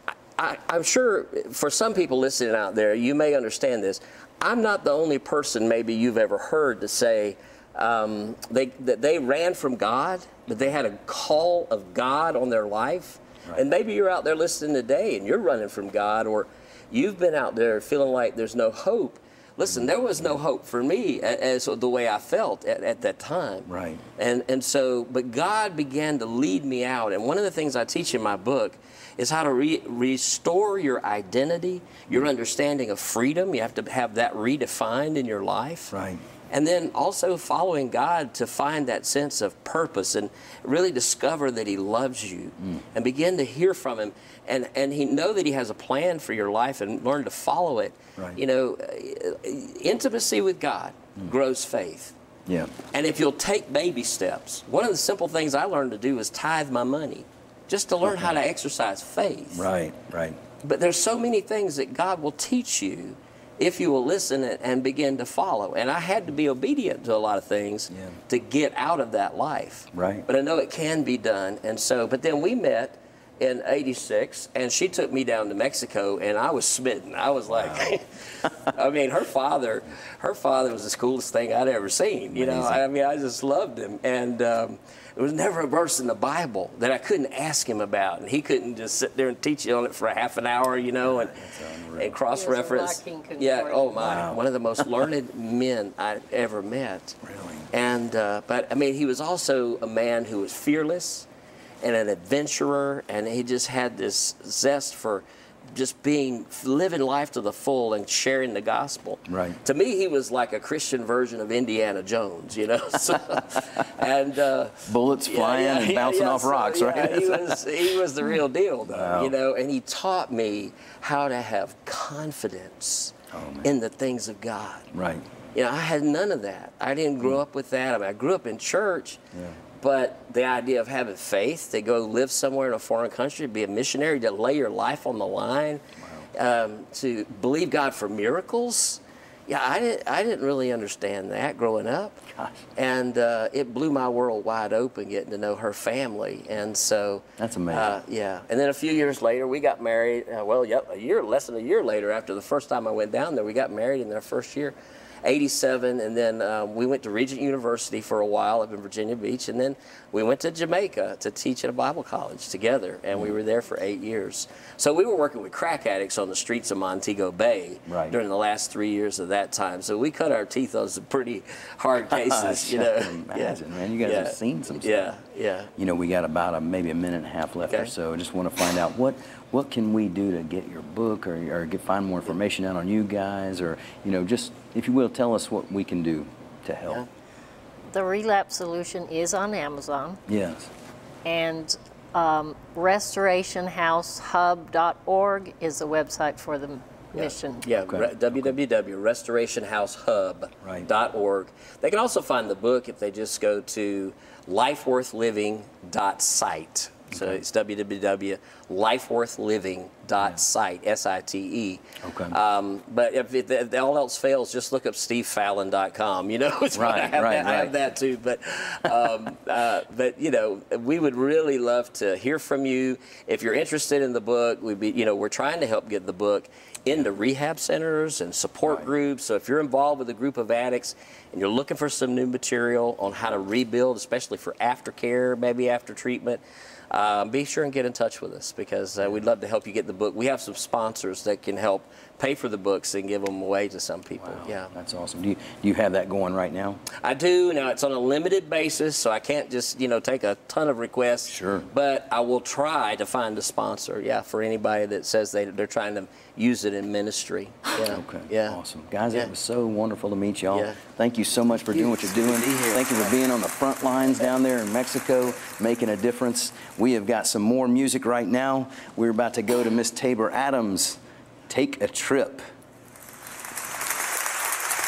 I, I'm sure for some people listening out there, you may understand this. I'm not the only person maybe you've ever heard to say um, they that they ran from God, but they had a call of God on their life. Right. And maybe you're out there listening today and you're running from God, or you've been out there feeling like there's no hope. Listen, there was no hope for me as the way I felt at, at that time. Right. And and so, but God began to lead me out. And one of the things I teach in my book is how to re- restore your identity, your mm. understanding of freedom. You have to have that redefined in your life. Right. And then also following God to find that sense of purpose and really discover that He loves you mm. and begin to hear from Him and, and He know that He has a plan for your life and learn to follow it. Right. You know, uh, intimacy with God grows faith. Yeah. And if you'll take baby steps, one of the simple things I learned to do is tithe my money, just to learn how to exercise faith. Right. Right. But there's so many things that God will teach you if you will listen and- and begin to follow. And I had to be obedient to a lot of things Yeah. to get out of that life. Right. But I know it can be done. And so, but then we met in 86 and she took me down to Mexico and I was smitten. I was like, I mean, her father, her father was the coolest thing I'd ever seen. You know, I mean, I just loved him. And um, there was never a verse in the Bible that I couldn't ask him about. And he couldn't just sit there and teach you on it for a half an hour, you know, and, and cross reference. He was a walking Yeah, oh my. Wow. One of the most learned men I ever met. Really? And, uh, but I mean, he was also a man who was fearless and an adventurer, and he just had this zest for just being, living life to the full and sharing the gospel. Right. To me, he was like a Christian version of Indiana Jones, you know? So, and, uh, Bullets flying and bouncing off so, rocks, yeah, right? he was he was the real deal, though. Wow. You know, and he taught me how to have confidence Oh, in the things of God. right. You know, I had none of that. I didn't grow up with that. I mean, I grew up in church, Yeah. But the idea of having faith to go live somewhere in a foreign country, be a missionary, to lay your life on the line, um, to believe God for miracles. Yeah, I didn't. I didn't really understand that growing up, Gosh. and uh, it blew my world wide open getting to know her family. And so That's amazing. uh, yeah, and then a few years later, we got married. Uh, well, yep, a year, less than a year later, after the first time I went down there, we got married in their first year, 87, and then um, we went to Regent University for a while up in Virginia Beach, and then we went to Jamaica to teach at a Bible college together, and we were there for eight years. So we were working with crack addicts on the streets of Montego Bay Right. during the last three years of that time. So we cut our teeth on some pretty hard cases, you know. Imagine, man. You guys have seen some stuff. Yeah, yeah. You know, we got about a, maybe a minute and a half left or so. I just want to find out what what can we do to get your book or, or get find more information out on you guys or you know just if you will tell us what we can do to help. Yeah. The relapse solution is on Amazon, Yes. and um, restorationhousehub.org is the website for the mission. Yeah, Okay. re- www.restorationhousehub.org. They can also find the book if they just go to lifeworthliving.site. So Okay. it's www.lifeworthliving.site, S-I-T-E. Okay. Um, but if, it, if all else fails, just look up stevefallin.com. You know, it's fine. I Right, have, right, that, I have that too. But, um, uh, but you know, we would really love to hear from you. If you're interested in the book, we'd be, you know, we're trying to help get the book into rehab centers and support Right. groups. So if you're involved with a group of addicts and you're looking for some new material on how to rebuild, especially for aftercare, maybe after treatment, um, be sure and get in touch with us because uh, we'd love to help you get the book. We have some sponsors that can help pay for the books and give them away to some people. Wow, Yeah. That's awesome. Do you do you have that going right now? I do. Now it's on a limited basis, so I can't just, you know, take a ton of requests. Sure. But I will try to find a sponsor, yeah, for anybody that says they, they're trying to use it in ministry. Yeah. Okay. Yeah. Awesome. Guys, Yeah. it was so wonderful to meet y'all. Yeah. Thank you so much for doing what you're doing. Good to be here. Thank you for being on the front lines down there in Mexico, making a difference. We have got some more music right now. We're about to go to Miss Tabor Adams. Take a trip.